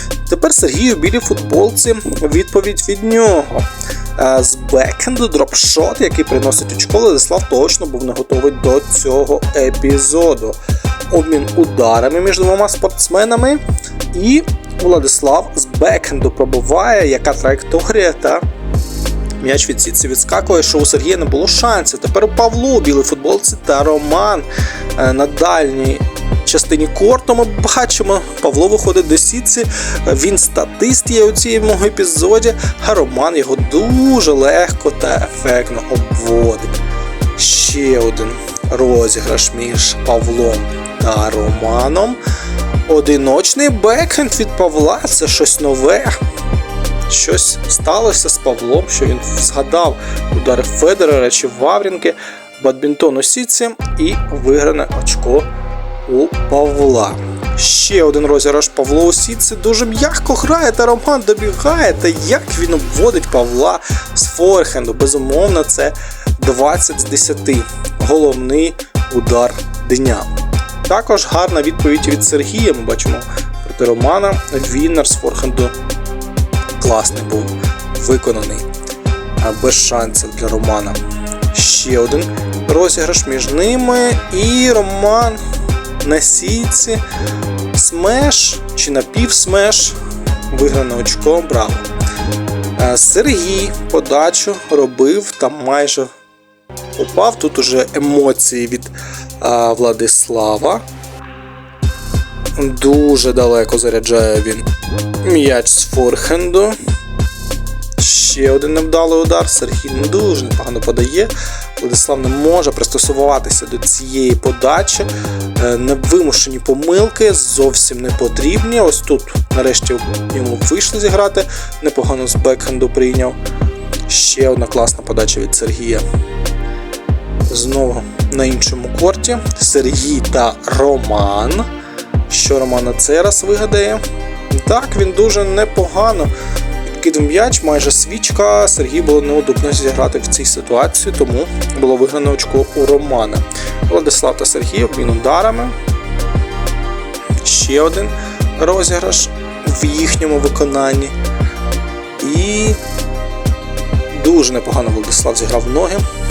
Тепер Сергій у білій футболці відповідь від нього. Е, З бекенду дропшот, який приносить очко, Владислав точно був не готовий до цього епізоду. Обмін ударами між двома спортсменами. І Владислав з бекенду пробуває, яка траєкторія та м'яч від сітці відскакує, що у Сергія не було шансів. Тепер у Павло у білій футболці та Роман е, на дальній частині корту ми бачимо. Павло виходить до сітці, він статист є у цьому епізоді, а Роман його дуже легко та ефектно обводить. Ще один розіграш між Павлом та Романом. Одиночний бекхенд від Павла це щось нове. Щось сталося з Павлом, що він згадав удари Федерера чи Ваврінки, бадмінтон у сітці і вигране очко у Павла. Ще один розіграш Павло у сітці дуже м'яко грає, та Роман добігає. Та як він обводить Павла з форхенду. Безумовно, це 20 з 10. Головний удар дня. Також гарна відповідь від Сергія. Ми бачимо проти Романа. Віннер з форхенду класний був виконаний. Без шансів для Романа. Ще один розіграш між ними. І Роман на сітці. Смеш чи напівсмеш. Вигране очко. Браво. Сергій подачу робив там майже попав. Тут уже емоції від Владислава. Дуже далеко заряджає він м'яч з форхенду. Ще один невдалий удар. Сергій дуже непогано подає. Владислав не може пристосуватися до цієї подачі. Е, Невимушені помилки зовсім не потрібні. Ось тут, нарешті, йому вийшло зіграти. Непогано з бекхенду прийняв. Ще одна класна подача від Сергія. Знову на іншому корті. Сергій та Роман. Що Роман на цей раз вигадає? Так, він дуже непогано підкидав м'яч, майже свічка. Сергій було неудобно зіграти в цій ситуації, тому було виграно очко у Романа. Владислав та Сергій обмін ударами. Ще один розіграш в їхньому виконанні. І дуже непогано Владислав зіграв ноги.